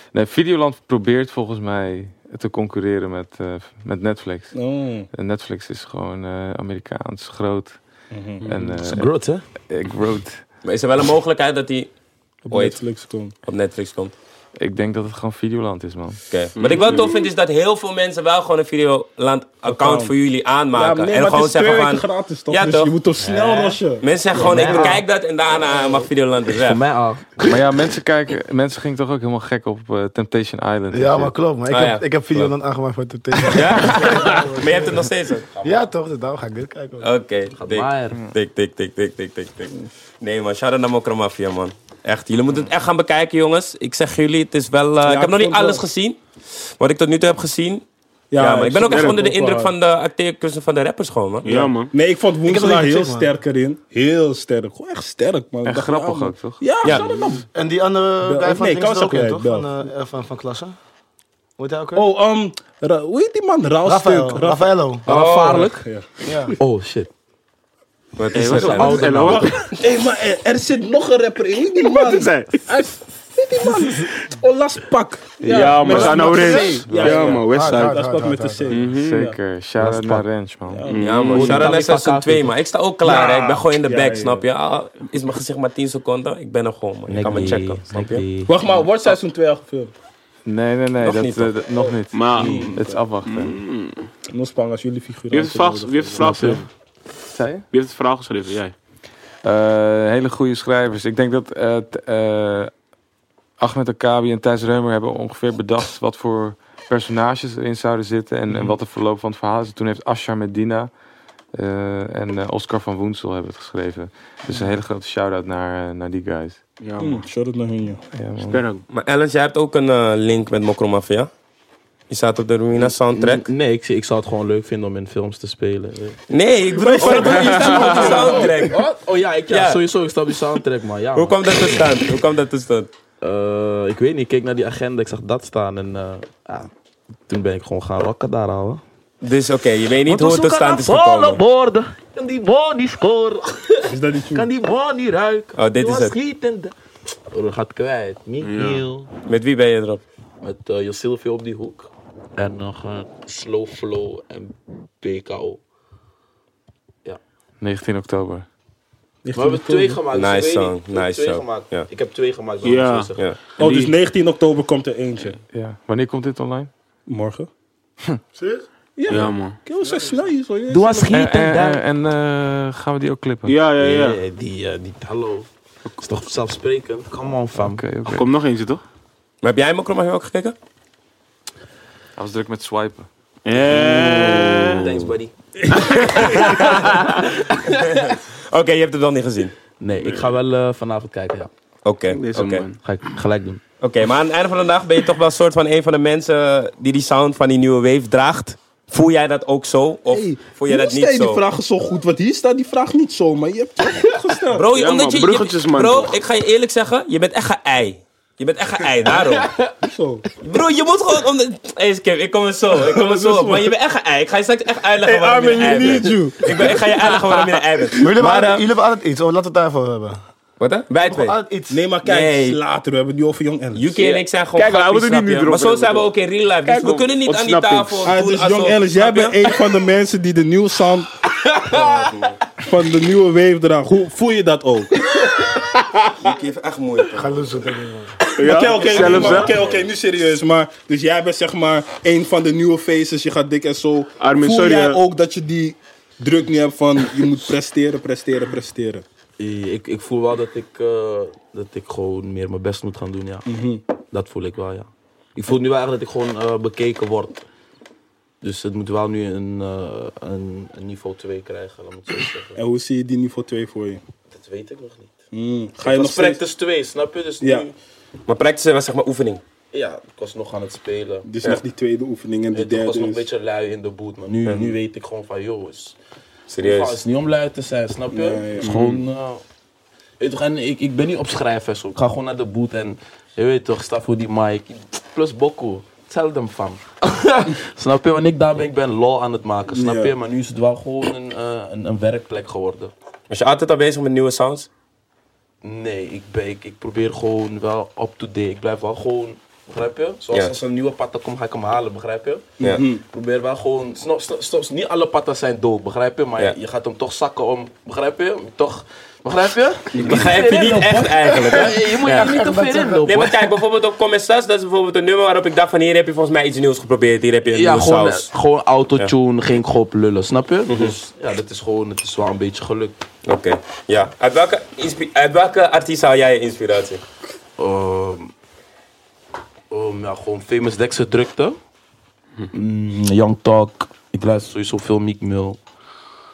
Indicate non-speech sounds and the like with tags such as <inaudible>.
Nee, Videoland probeert volgens mij te concurreren met, eh, met Netflix. Oh. En Netflix is gewoon eh, Amerikaans, groot. Mhm. En eh, Grot, hè? eh, groot. Maar is er wel een mogelijkheid dat hij Op Ooit. Netflix komt. op Netflix komt? Ik denk dat het gewoon Videoland is, man. Oké. Wat ik Mhm. wel tof vind is dat heel veel mensen wel gewoon een Videoland-account voor jullie aanmaken. nee, en maar gewoon het is twee zeggen weken van... gratis toch? Ja, dus toch? je moet toch snel rushen. Mensen zeggen gewoon, ik bekijk dat en daarna mag Videoland weer weg. Voor mij al. Maar ja, mensen, kijken, mensen gingen toch ook helemaal gek op eh, Temptation Island. en Ja, shit. maar klopt. Maar ik, Ah, ja. heb, ik heb video dan aangemaakt voor het tegen. Ja? <laughs> maar je hebt het nog steeds. ook. Ja, toch? dus Daarom ga ik dit kijken. hoor. Oké, dik. Maar, Tik, tik, tik, tik, tik, tik, tik. Nee man, shout-out naar Mokro Mafia man. Echt, jullie moeten het echt gaan bekijken jongens. Ik zeg jullie, het is wel... eh, ik heb ik nog niet vond het alles wel. gezien. Wat ik tot nu toe heb gezien. Ja, maar ik ben ook echt onder de indruk van de acteerkunsten van de rappers gewoon man. Ja, man. Nee, ik vond heb het Woensela niet heel gezien, man. sterk erin. Heel sterk. Gewoon echt sterk, man. Ik En dacht, grappig ja, man. ook, toch? Ja, Ja. shout-out naar- En die andere Bel- guy van nee, links is er ook in, Kawasaki, Bel. toch? Van, eh, van, van klasse. Hoe heet hij ook weer? Oh, um, Ra- hoe heet die man? Rafael. Raalstuk. Ra- Raffaello. gevaarlijk. Ja. Ja. Oh shit. Wat is Wat er? een oude En <laughs> naam. wacht, Hé, maar er, er zit nog een rapper in. Hoe heet die man? zei. Hij- die man? Olaspak. Ja, maar zijn nou eens. Ja, man, Westside. Olaspak met de C. Mhm. Zeker. Shout-out naar Rens, man. Ja, man. Sharon is seizoen 2, maar ik sta ook klaar. hè. Ik ben gewoon in de Ja, back, ja, snap je? Ah, is mijn gezicht maar 10 seconden? Ik ben er gewoon, man. Je kan me checken, snap je? Wacht maar, wordt seizoen 2 al gefilmd? Nee, nee, nee. Nog dat, niet, eh, dat- nog niet. Mm. Maar Het is afwachten. Nospang als jullie figuren. wie heeft het verhaal ges- wie heeft het verhaal geschreven? Zei je? Wie heeft het verhaal geschreven? Jij. Eh, hele goede schrijvers. Ik denk dat eh t- eh, Ahmed Akabi en Thijs Reumer hebben ongeveer <laughs> bedacht wat voor personages erin zouden zitten en, en wat de verloop van het verhaal is. Toen heeft Asha Medina eh, en eh, Oscar van Woensel hebben het geschreven. Dus een hele grote shout-out naar, eh, naar die guys. Ja, Shout out naar hun, ja. Ja, man. Sterk. Maar Ellen, jij hebt ook een eh, link met Mokro Mafia. Je staat op de Ruina soundtrack. Nee, ik, ik zou het gewoon leuk vinden om in films te spelen. Nee, ik bedoel, van, je staat op de soundtrack. Wat? Oh ja, ik, ja, Ja. sowieso. Ik sta op die soundtrack, man. Ja, Hoe man. kwam dat tot stand? Hoe kwam dat tot stand? Eh, ik weet niet, ik keek naar die agenda, ik zag dat staan en eh, ja, toen ben ik gewoon gaan rocken daar, ouwe. Dus oké, je weet niet hoe het tot stand is gekomen. borden, kan die bal niet scoren, Is dat niet kan die bal niet ruiken. Oh, dit Die is was het. Schietende. Oh, gaat kwijt, Michiel. Met wie ben je erop? Met uh, Josilvio op die hoek. En nog eh, Slow Flow en BKO. 19 oktober. We hebben twee gemaakt, dus Nice ik weet song, niet. We hebben nice twee song. gemaakt. Ja. Ik heb twee gemaakt, zou Ja. ik zo zeggen. Ja. Oh, dus 19 oktober komt er eentje. Ja. Wanneer komt dit online? Morgen. Ja, man. Kill, we zijn snel hier zo. Doe als En, schieten en, daar. en, en, eh, gaan we die ook clippen? Ja, ja, ja. Nee, die, eh, die hallo. Is toch zelfsprekend? Come on, fam. Oké, oké. Er komt nog eentje, toch? Maar heb jij Mokro Mafia ook gekeken? Hij was druk met swipen. Ja. Thanks, buddy. Oké, je hebt het wel niet gezien. Nee, ik ga wel eh, vanavond kijken, ja. Oké, oké. Deze man. Ga ik gelijk doen. Oké, maar aan het einde van de dag ben je toch wel een soort van een van de mensen die die sound van die nieuwe wave draagt. Voel jij dat ook zo? Of voel jij dat niet die zo? vragen zo goed, want hier staat die vraag niet zo, maar je hebt het wel goed gesteld. Bro, je- Ja, omdat man, je, bruggetjes, je- man, Bro, toch? ik ga je eerlijk zeggen, je bent echt een ei. Je bent echt een ei, <laughs> daarom. Zo. Bro, je moet gewoon... Om de... Hey, Skip, ik kom er zo, ik kom er zo op. Maar je bent echt een ei. Ik ga je straks echt uitleggen waarom je een ei bent. Ik, ben, ik ga je uitleggen waarom je een ei bent. Maar jullie, Maar, hebben altijd, eh, jullie hebben altijd iets. Oh, laten we het daarvoor hebben. Wat hè? Wij twee. Ah, Altijd iets. Nee, maar kijk, Nee. later, we hebben het nu over Jong Ellis. UK en ik zijn gewoon Kijk, we houden grappies, er niet snap je? meer Maar op, zo hè, zijn we broer. ook in real life. Dus Kijk, we kunnen niet aan die ontsnapping. tafel Ah, doen dus Jong alsof- Ellis, jij snap je? bent een van de mensen die de nieuwe <laughs> sound van de nieuwe wave draagt. Hoe voel je dat ook? Ik geef echt moeite. Ga loes doen. Ja, Oké, oké, zelfs, maar hè? oké, oké, nu serieus. Maar, dus jij bent zeg maar een van de nieuwe faces, je gaat dik en zo. Armin, Voel sorry, jij hè. eh. ook dat je die druk niet hebt van je moet presteren, presteren, presteren? Eh, Ik, ik voel wel dat ik, eh, dat ik gewoon meer mijn best moet gaan doen, ja. Dat voel ik wel, ja. Ik voel nu wel eigenlijk dat ik gewoon eh, bekeken word. Dus het moet wel nu een, eh, een, een niveau 2 krijgen, laat me het zo zeggen. En hoe zie je die niveau 2 voor je? Dat weet ik nog niet. Hmm, Ga je Het nog was steeds... practice 2, snap je? Dus Ja. nu, Maar practice was zeg maar oefening. ja, ik was nog aan het spelen. Dus nog die tweede oefening en Weet die je, ik was derde nog een is... beetje lui in de boot, maar nu, nu weet ik gewoon van, joh, is, het Serieus. is niet om lui te zijn, snap je? Nee, Het is gewoon, eh, weet je toch, en ik, ik ben niet op schrijvers, hoor. ik ga gewoon naar de boot en, je weet toch, sta voor die mic. Plus Bokko, tell them fam. <laughs> snap je? Want ik daar ben, ik ben lol aan het maken, snap Ja. je? Maar nu is het wel gewoon een, eh, een, een werkplek geworden. Was Dus je altijd al bezig met nieuwe sounds? Nee, ik, ben, ik, ik probeer gewoon wel up-to-date. Ik blijf wel gewoon, begrijp je? Zoals Ja. als er een nieuwe patta komt, ga ik hem halen, begrijp je? Ja. Ik probeer wel gewoon, snap, snap- snap- niet alle patta's zijn dood, begrijp je? Maar Ja. je gaat hem toch zakken om, begrijp je? Toch, begrijp je? Ik Begrijp je niet echt eigenlijk, hè? Je moet daar niet te ver in lopen. Nee, maar kijk, bijvoorbeeld op Commissas, dat is bijvoorbeeld een nummer waarop ik dacht van hier heb je volgens mij iets nieuws geprobeerd, hier heb je een Ja, nieuwe gewoon, saus. Mhm. gewoon autotune, ging ik gewoon op lullen, snap je? Dus ja, dat is gewoon, het is wel een beetje gelukt. Oké, ja. Uit welke, inspi- uit welke artiest haal jij je inspiratie? Ehm, ehm, ja, gewoon Famous Dexter drukte. Mm, Young Talk. Ik luister sowieso veel Meek Mill.